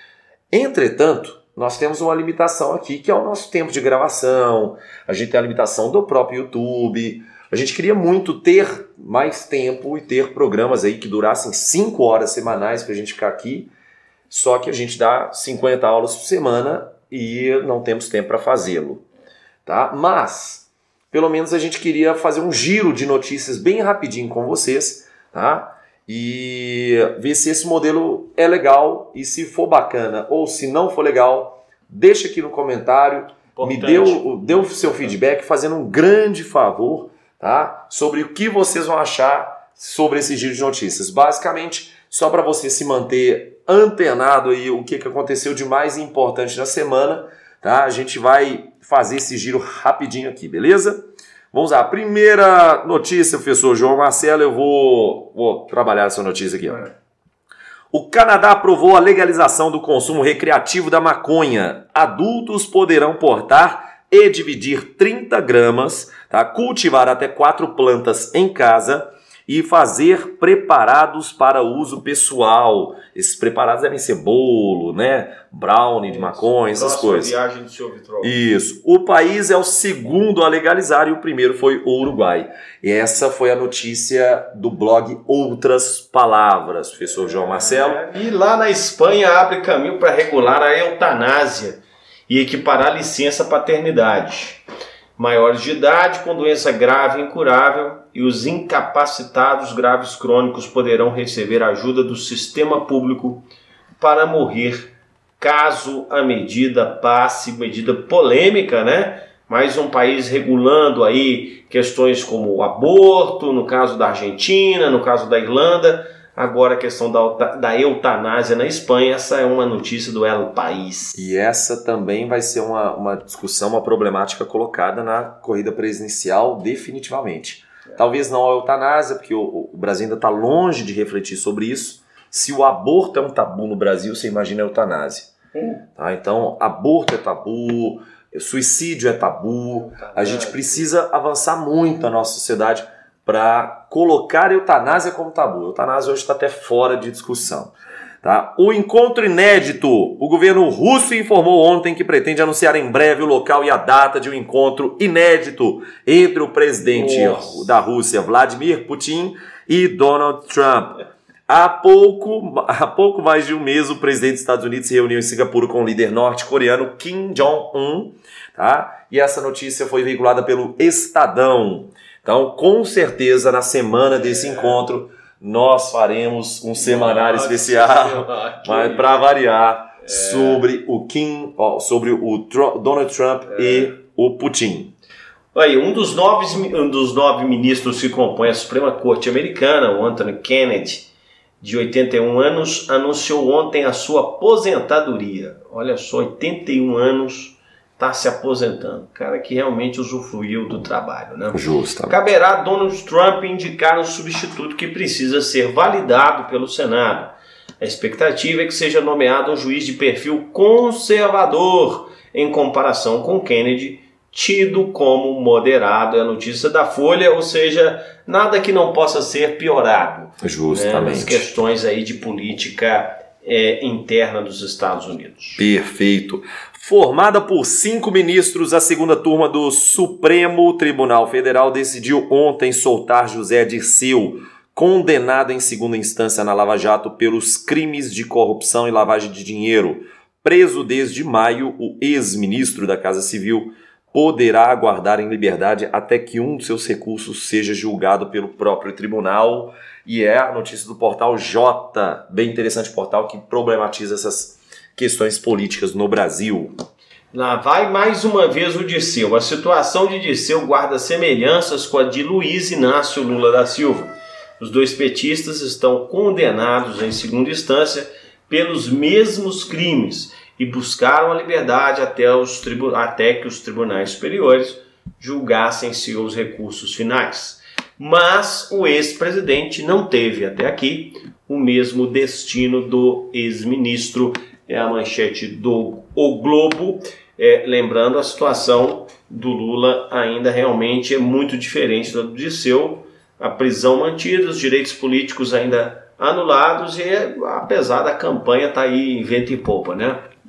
Entretanto, nós temos uma limitação aqui, que é o nosso tempo de gravação, a gente tem a limitação do próprio YouTube. A gente queria muito ter mais tempo e ter programas aí que durassem 5 horas semanais para a gente ficar aqui, só que a gente dá 50 aulas por semana e não temos tempo para fazê-lo, tá? Mas pelo menos a gente queria fazer um giro de notícias bem rapidinho com vocês, tá? E ver se esse modelo é legal e se for bacana ou se não for legal, deixa aqui no comentário, Importante. me dê o seu feedback fazendo um grande favor, tá? Sobre o que vocês vão achar sobre esse giro de notícias. Basicamente, só para você se manter antenado aí o que, que aconteceu de mais importante na semana, tá? A gente vai fazer esse giro rapidinho aqui, beleza? Vamos lá, primeira notícia, professor João Marcelo, eu vou, vou trabalhar essa notícia aqui. Ó. O Canadá aprovou a legalização do consumo recreativo da maconha. Adultos poderão portar e dividir 30 gramas, tá? cultivar até quatro plantas em casa e fazer preparados para uso pessoal. Esses preparados devem ser bolo, né? Brownie de maconha, essas coisas. Viagem do seu Vitrol. Isso. O país é o segundo a legalizar e o primeiro foi o Uruguai. E essa foi a notícia do blog Outras Palavras, professor João Marcelo. É, e lá na Espanha abre caminho para regular a eutanásia e equiparar a licença paternidade maiores de idade com doença grave e incurável e os incapacitados graves crônicos poderão receber ajuda do sistema público para morrer caso a medida passe, medida polêmica, né? Mais um país regulando aí questões como o aborto, no caso da Argentina, no caso da Irlanda, Agora a questão da, da eutanásia na Espanha, essa é uma notícia do El País. E essa também vai ser uma, uma discussão, uma problemática colocada na corrida presidencial, definitivamente. É. Talvez não a eutanásia, porque o, o Brasil ainda está longe de refletir sobre isso. Se o aborto é um tabu no Brasil, você imagina a eutanásia. Hum. Tá? Então, aborto é tabu, suicídio é tabu. A gente precisa avançar muito na nossa sociedade para colocar a eutanásia como tabu. A eutanásia hoje está até fora de discussão. Tá? O encontro inédito. O governo russo informou ontem que pretende anunciar em breve o local e a data de um encontro inédito entre o presidente Nossa. da Rússia, Vladimir Putin, e Donald Trump. Há pouco, há pouco mais de um mês, o presidente dos Estados Unidos se reuniu em Singapura com o líder norte-coreano Kim Jong-un. Tá? E essa notícia foi veiculada pelo Estadão. Então, com certeza, na semana desse encontro, nós faremos um semanário Nossa, especial, mas para variar, é. sobre o Kim, ó, sobre o Donald Trump é. e o Putin. Aí, um dos, nove, um dos nove ministros que compõem a Suprema Corte Americana, o Anthony Kennedy, de 81 anos, anunciou ontem a sua aposentadoria. Olha só, 81 anos está se aposentando. Cara que realmente usufruiu do trabalho. Né? Justo. Caberá a Donald Trump indicar um substituto que precisa ser validado pelo Senado. A expectativa é que seja nomeado um juiz de perfil conservador em comparação com Kennedy, tido como moderado. É a notícia da Folha, ou seja, nada que não possa ser piorado. Justamente. Né, nas questões aí de política é, interna dos Estados Unidos. Perfeito. Formada por cinco ministros, a segunda turma do Supremo Tribunal Federal decidiu ontem soltar José Dirceu, condenado em segunda instância na Lava Jato pelos crimes de corrupção e lavagem de dinheiro. Preso desde maio, o ex-ministro da Casa Civil poderá aguardar em liberdade até que um de seus recursos seja julgado pelo próprio tribunal. E é a notícia do portal J, bem interessante portal que problematiza essas questões políticas no Brasil. Lá vai mais uma vez o Dirceu. A situação de Dirceu guarda semelhanças com a de Luiz Inácio Lula da Silva. Os dois petistas estão condenados em segunda instância pelos mesmos crimes e buscaram a liberdade até, os até que os tribunais superiores julgassem seus recursos finais. Mas o ex-presidente não teve até aqui o mesmo destino do ex-ministro é a manchete do O Globo. É, lembrando, a situação do Lula ainda realmente é muito diferente do Disseu. A prisão mantida, os direitos políticos ainda anulados e apesar da campanha tá aí em vento e popa, né?